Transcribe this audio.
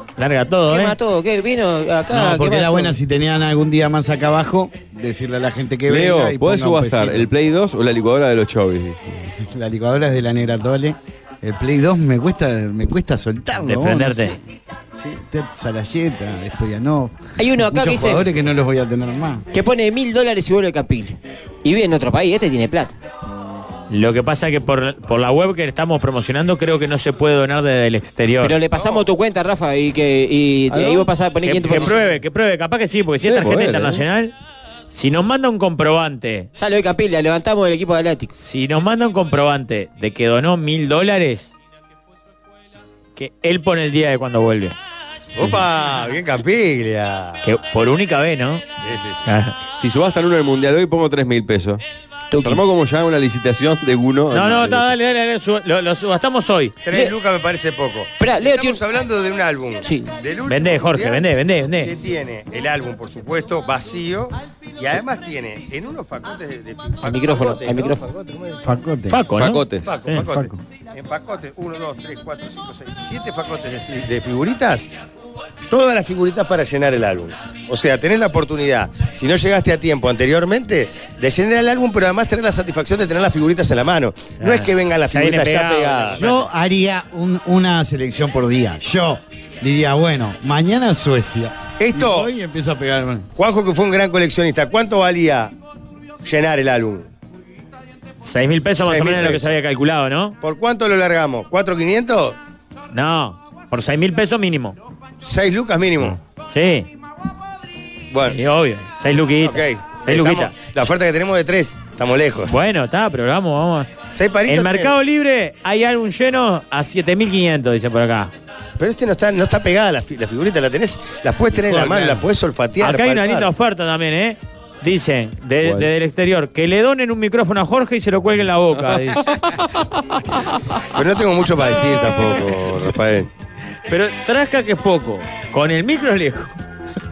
Larga todo, Quema ¿eh? todo, ¿qué? Vino Ah, acá. No, porque quema era todo. buena si tenían algún día más acá abajo, decirle a la gente que venga y Leo, ¿podés ponga un subastar el pesito. Play 2 o la licuadora de los chovis? La licuadora es de la negra Tole. El Play 2 me cuesta, me cuesta soltarlo. vos, Desprenderte. no sé. Sí, Ted Salayeta, Stoyanov. Hay uno acá Muchos que dice jugadores que no los voy a tener más. que pone mil dólares y vuelve a Capil. Y vive en otro país, este tiene plata. Lo que pasa es que por, por la web que estamos promocionando, creo que no se puede donar desde el exterior. Pero le pasamos tu cuenta, Rafa, y que y ¿Aló? de ahí vos pasás a poner que, 500 que por mes. pruebe, que pruebe. Capaz que sí, porque si Sí, es tarjeta poder, ¿eh? internacional, ¿eh? si nos manda un comprobante, Sale hoy Capil, la levantamos del equipo galáctico. si nos manda un comprobante de que donó mil dólares, que él pone el día de cuando vuelve. ¡Opa! ¡Bien capilla! Que por única vez, ¿no? Sí, sí, sí. Ah. Si subastan uno en el mundial hoy, pongo tres mil pelos. Se Tuki. armó como ya una licitación de uno. No, no, está, dale, dale, dale, suba- lo, lo subastamos hoy. Tres Le- lucas me parece poco. Esperá, Leo Estamos tiene- hablando de un álbum. Sí. Del último Vendé, Jorge, mundial vendé, vendé, vendé. Que tiene el álbum, por supuesto, vacío. Y además tiene en unos facotes de. de- facotes, micrófono, al ¿no? micrófono. Facotes, ¿cómo es? Facote. Faco, ¿no? Facotes. Faco, Eh, facote. faco. En facote, 1, 2, 3, 4, 5, 6, 7 facotes de, fi- de figuritas. Todas las figuritas para llenar el álbum. O sea, tenés la oportunidad, si no llegaste a tiempo anteriormente, de llenar el álbum, pero además tener la satisfacción de tener las figuritas en la mano. No Ah. es que vengan las Ya viene figuritas ya pegado, pegadas. Yo haría un- una selección por día. Yo diría, bueno, mañana Suecia. Esto- Y hoy empiezo a pegar. bueno, Juanjo, que fue un gran coleccionista, ¿cuánto valía llenar el álbum? Seis mil pesos más Seis o mil menos es lo que se pesos. había calculado, ¿no? ¿Por cuánto lo largamos? ¿4.500? No, por seis mil pesos mínimo. 6 lucas mínimo. Sí, Bueno, sí, obvio. Seis luquitas. ok. Seis Estamos- luquitas. La oferta que tenemos de 3, estamos lejos. Bueno, está, pero vamos, vamos. Seis palitos En tenemos. Mercado Libre hay álbum lleno a 7.500, dice por acá. Pero este no está, no está pegada la, fi- la figurita, la tenés, las puedes tener en la Mejor, mano, claro. las puedes solfatear. Acá hay una palpar. linda oferta también, ¿eh? Dicen, de- ¿Cuál? desde el exterior, que le donen un micrófono a Jorge y se lo cuelguen en la boca. dice. Pero no tengo mucho para decir tampoco, Rafael. Pero trasca que es poco. Con el micro es lejos.